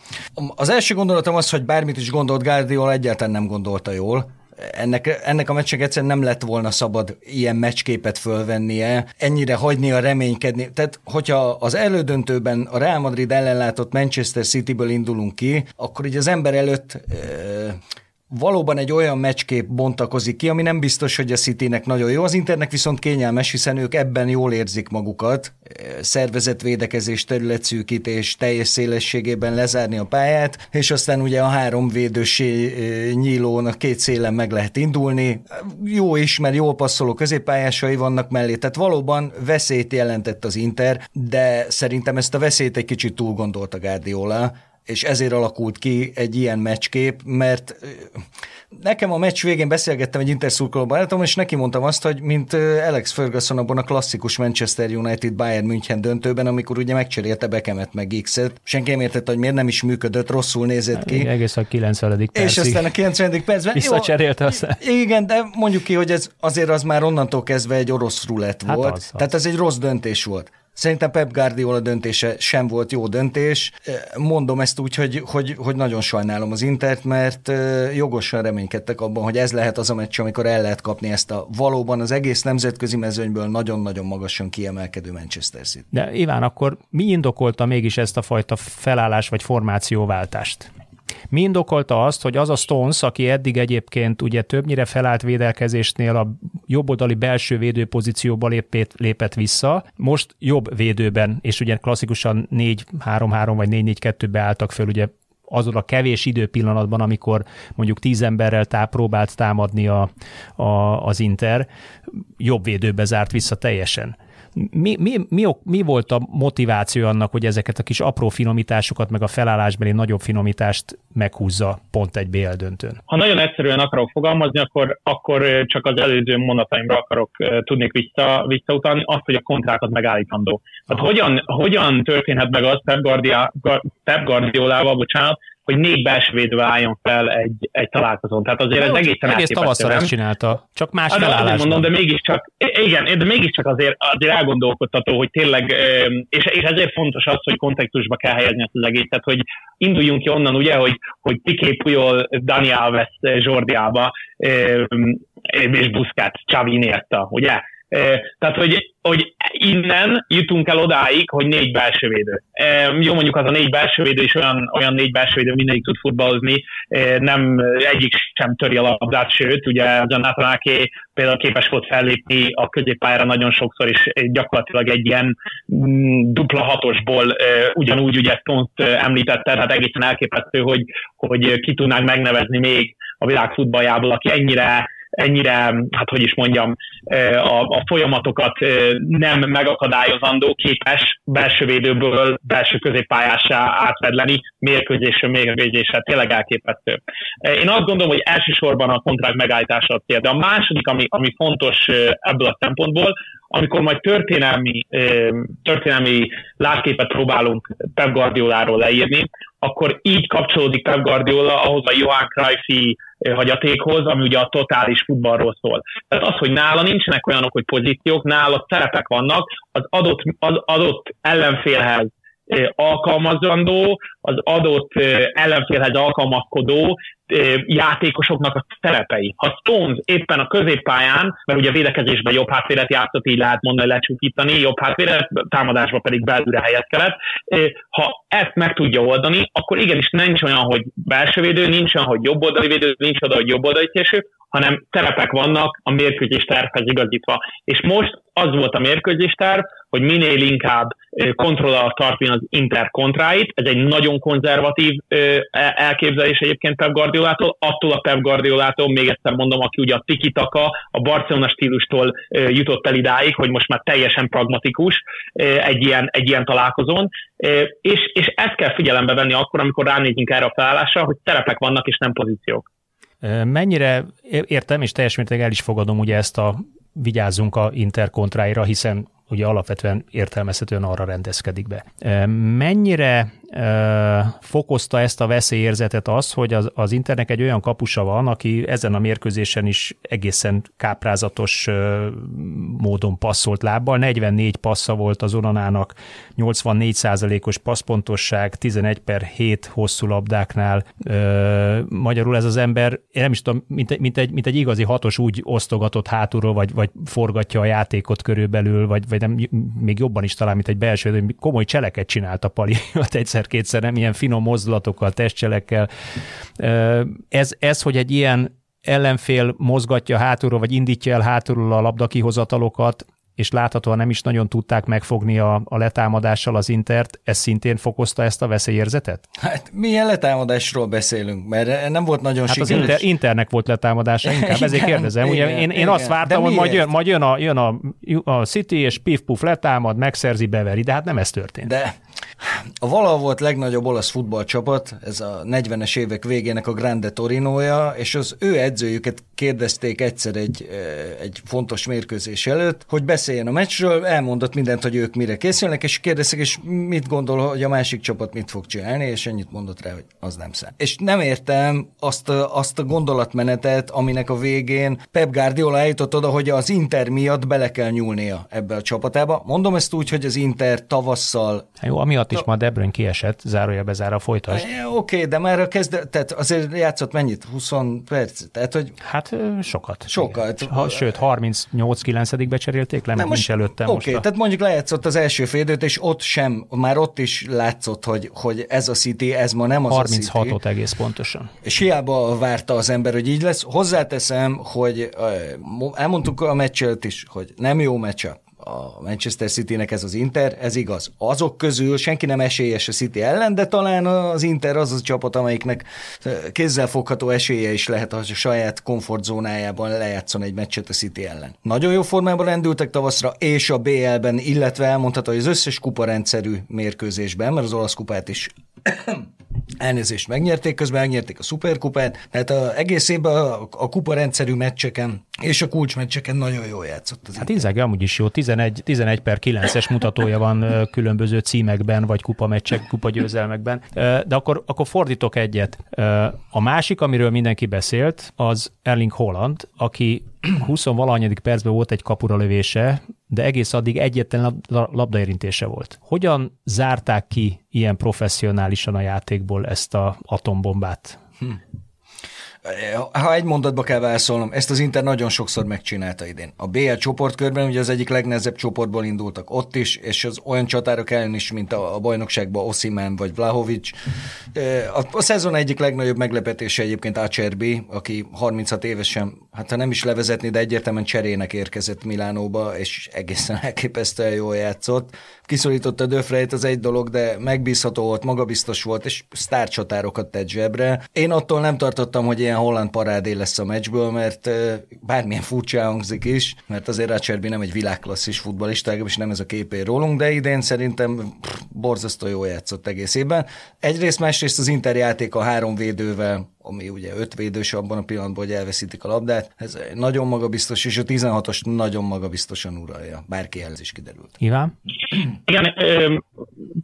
Az első gondolatom az, hogy bármit is gondolt Guardiola, egyáltalán nem gondolta jól. Ennek, ennek a meccsnek egyszerűen nem lett volna szabad ilyen meccsképet fölvennie, ennyire hagynia reménykedni. Tehát, hogyha az elődöntőben a Real Madrid ellenlátott Manchester Cityből indulunk ki, akkor így az ember előtt valóban egy olyan meccskép bontakozik ki, ami nem biztos, hogy a Citynek nagyon jó. Az Internek viszont kényelmes, hiszen ők ebben jól érzik magukat. Szervezett védekezés, területszűkítés teljes szélességében lezárni a pályát, és aztán ugye a három védősé nyílón a két szélen meg lehet indulni. Jó is, mert jól passzoló középpályásai vannak mellé, tehát valóban veszélyt jelentett az Inter, de szerintem ezt a veszélyt egy kicsit túl gondolta Guardiola és ezért alakult ki egy ilyen meccskép, mert nekem a meccs végén beszélgettem egy interszurkoló barátom, és neki mondtam azt, hogy mint Alex Ferguson abban a klasszikus Manchester United Bayern München döntőben, amikor ugye megcserélte Bekemet meg X-et, senki nem értette, hogy miért nem is működött, rosszul nézett ki. Egész a 90. percig. És aztán a 90. percben... Visszacserélte aztán. Igen, de mondjuk ki, hogy ez azért az már onnantól kezdve egy orosz rulett hát volt. Az, az. Tehát ez egy rossz döntés volt. Szerintem Pep Guardiola döntése sem volt jó döntés. Mondom ezt úgy, hogy, hogy, hogy nagyon sajnálom az Intert, mert jogosan reménykedtek abban, hogy ez lehet az a meccs, amikor el lehet kapni ezt a valóban az egész nemzetközi mezőnyből nagyon-nagyon magasan kiemelkedő Manchester City. De Iván, akkor mi indokolta mégis ezt a fajta felállás vagy formációváltást? Mi indokolta azt, hogy az a Stones, aki eddig egyébként ugye többnyire felállt védelkezésnél a jobboldali belső védőpozícióba lépett, lépett vissza, most jobb védőben, és ugye klasszikusan 4-3-3 vagy 4-4-2-be álltak föl, ugye azon a kevés időpillanatban, amikor mondjuk tíz emberrel tá, próbált támadni a, a, az Inter, jobb védőbe zárt vissza teljesen. Mi, mi, mi, mi volt a motiváció annak, hogy ezeket a kis apró finomításokat, meg a felállásbeli nagyobb finomítást meghúzza pont egy BL döntőn? Ha nagyon egyszerűen akarok fogalmazni, akkor, akkor csak az előző mondataimra akarok tudnék vissza, visszautalni, azt, hogy a kontrákat megállítandó. Hát hogyan, hogyan történhet meg az Pep, Guardia, Pep Guardiolával, bocsánat, hogy négy belső védő álljon fel egy, egy találkozón. Tehát azért ez egészen Egész tavasszal ezt csinálta, csak más hát, felállásban. mondom, de mégiscsak, igen, de mégiscsak azért, azért elgondolkodtató, hogy tényleg, és, és ezért fontos az, hogy kontextusba kell helyezni ezt az egészet, hogy induljunk ki onnan, ugye, hogy, hogy Piqué Puyol, Dani Alves, Jordi Alba, és Xavi Iniesta, ugye? Tehát, hogy, hogy innen jutunk el odáig, hogy négy belsővédő. Jó, mondjuk az a négy belsővédő is olyan, olyan négy belsővédő, mindegyik tud futballozni, nem egyik sem töri a labdát, sőt, ugye Jonathan Ake például képes volt fellépni a középpályára nagyon sokszor, és gyakorlatilag egy ilyen mm, dupla hatosból ugyanúgy, ugye Stones említette, tehát egészen elképesztő, hogy, hogy ki tudnánk megnevezni még a világ futballjából, aki ennyire ennyire, hát hogy is mondjam, a, a folyamatokat nem megakadályozandó, képes belső védőből belső középpályásá átvedleni, mérkőzésről mérkőzésre, tényleg elképesztő. Én azt gondolom, hogy elsősorban a kontrakt megállítása a cél, de a második, ami, ami fontos ebből a szempontból, amikor majd történelmi, történelmi látképet próbálunk Pep Guardioláról leírni, akkor így kapcsolódik Pep Guardiola ahhoz a Johan Cruyffi hagyatékhoz, ami ugye a totális futballról szól. Tehát az, hogy nála nincsenek olyanok, hogy pozíciók, nála szerepek vannak, az adott, az adott ellenfélhez alkalmazandó, az adott ellenfélhez alkalmazkodó játékosoknak a szerepei. Ha Stones éppen a középpályán, mert ugye védekezésben jobb hátvédet játszott, így lehet mondani, lecsúkítani, jobb hátvédet, támadásban pedig belülre helyezkedett. Ha ezt meg tudja oldani, akkor igenis nincs olyan, hogy belső védő, nincs olyan, hogy jobb oldali védő, nincs oda, hogy jobb oldali késő, hanem terepek vannak a mérkőzés tervhez igazítva. És most az volt a mérkőzés terv, hogy minél inkább kontroll alatt tartani az Inter kontráit. Ez egy nagyon konzervatív e, elképzelés egyébként Pep Guardiolától, attól a Pep Guardiolától, még egyszer mondom, aki ugye a tiki-taka, a Barcelona stílustól jutott el idáig, hogy most már teljesen pragmatikus egy ilyen, egy ilyen találkozón, és, és ezt kell figyelembe venni akkor, amikor ránézünk erre a felállásra, hogy terepek vannak és nem pozíciók. Mennyire értem, és teljes mértékben el is fogadom ugye ezt a vigyázzunk a interkontráira, hiszen ugye alapvetően értelmezhetően arra rendezkedik be. Mennyire fokozta ezt a veszélyérzetet az, hogy az, az Internek egy olyan kapusa van, aki ezen a mérkőzésen is egészen káprázatos módon passzolt lábbal. 44 passza volt az Onanának, 84% os passzpontosság, 11 per 7 hosszú labdáknál. Magyarul ez az ember, én nem is tudom, mint, egy, mint, egy, mint egy igazi hatos úgy osztogatott hátulról, vagy, vagy forgatja a játékot körülbelül, vagy, vagy nem, még jobban is talán, mint egy belső, komoly cseleket csinált a Pali, ott egyszer egyszer-kétszer, nem ilyen finom mozdulatokkal, testcselekkel. Ez, ez, hogy egy ilyen ellenfél mozgatja hátulról, vagy indítja el hátulról a labdakihozatalokat, és láthatóan nem is nagyon tudták megfogni a, a letámadással az Intert, ez szintén fokozta ezt a veszélyérzetet? Hát milyen letámadásról beszélünk, mert nem volt nagyon hát sikeres. az Inter, Internek volt letámadása, inkább igen, ezért kérdezem. Igen, Ugye én, én azt vártam, hogy majd jön, majd jön, a, jön a, a City, és pif-puf letámad, megszerzi, beveri, de hát nem ez történt. De a vala volt legnagyobb olasz futballcsapat, ez a 40-es évek végének a Grande Torinoja, és az ő edzőjüket kérdezték egyszer egy, egy fontos mérkőzés előtt, hogy beszéljen a meccsről, elmondott mindent, hogy ők mire készülnek, és kérdezték, és mit gondol, hogy a másik csapat mit fog csinálni, és ennyit mondott rá, hogy az nem szám. És nem értem azt a, azt a gondolatmenetet, aminek a végén Pep Guardiola eljutott oda, hogy az Inter miatt bele kell nyúlnia ebbe a csapatába. Mondom ezt úgy, hogy az Inter tavasszal... Hát jó, amiatt is ma De Bruyne kiesett, zárója bezára folytasd. Oké, okay, de már a kezdet, tehát azért játszott mennyit? 20 perc? Tehát, hogy... Hát sokat. Sokat. Ha, sőt, 38-9 becserélték le, mert nincs előtte Oké, okay, a... tehát mondjuk lejátszott az első félidőt, és ott sem, már ott is látszott, hogy, hogy ez a City, ez ma nem az 36 a City. egész pontosan. És hiába várta az ember, hogy így lesz. Hozzáteszem, hogy elmondtuk a meccset is, hogy nem jó meccs a Manchester City-nek ez az Inter, ez igaz. Azok közül senki nem esélyes a City ellen, de talán az Inter az a csapat, amelyiknek kézzelfogható esélye is lehet a saját komfortzónájában lejátszon egy meccset a City ellen. Nagyon jó formában rendültek tavaszra, és a BL-ben, illetve elmondható, hogy az összes kuparendszerű mérkőzésben, mert az olasz kupát is elnézést megnyerték, közben megnyerték a szuperkupát, tehát a, egész évben a, a kupa rendszerű meccseken és a kulcsmeccseken nagyon jól játszott. Az hát Inzaghi amúgy is jó, 11, 11 per 9-es mutatója van különböző címekben, vagy kupameccsek, kupagyőzelmekben, de akkor, akkor fordítok egyet. A másik, amiről mindenki beszélt, az Erling Holland, aki 20 valanyadik percben volt egy kapura lövése, de egész addig egyetlen labdaérintése volt. Hogyan zárták ki ilyen professzionálisan a játékból ezt a atombombát? Hm. Ha egy mondatba kell válaszolnom, ezt az Inter nagyon sokszor megcsinálta idén. A BL csoportkörben ugye az egyik legnehezebb csoportból indultak ott is, és az olyan csatárok ellen is, mint a, a bajnokságban Osimen vagy Vlahovic. A, a szezon egyik legnagyobb meglepetése egyébként Acerbi, aki 36 évesen, hát ha nem is levezetni, de egyértelműen cserének érkezett Milánóba, és egészen elképesztően jól játszott. Kiszorította Döfreit, az egy dolog, de megbízható volt, magabiztos volt, és sztárcsatárokat tett zsebre. Én attól nem tartottam, hogy ilyen holland parádé lesz a meccsből, mert bármilyen furcsa hangzik is, mert azért Acerbi nem egy világklasszis futbalista, és nem ez a képé rólunk, de idén szerintem borzasztó jól játszott egész évben. Egyrészt, másrészt az Inter játék a három védővel, ami ugye öt védős abban a pillanatban, hogy elveszítik a labdát. Ez nagyon magabiztos, és a 16-os nagyon magabiztosan uralja. Bárki ez is kiderült. Iván? Igen,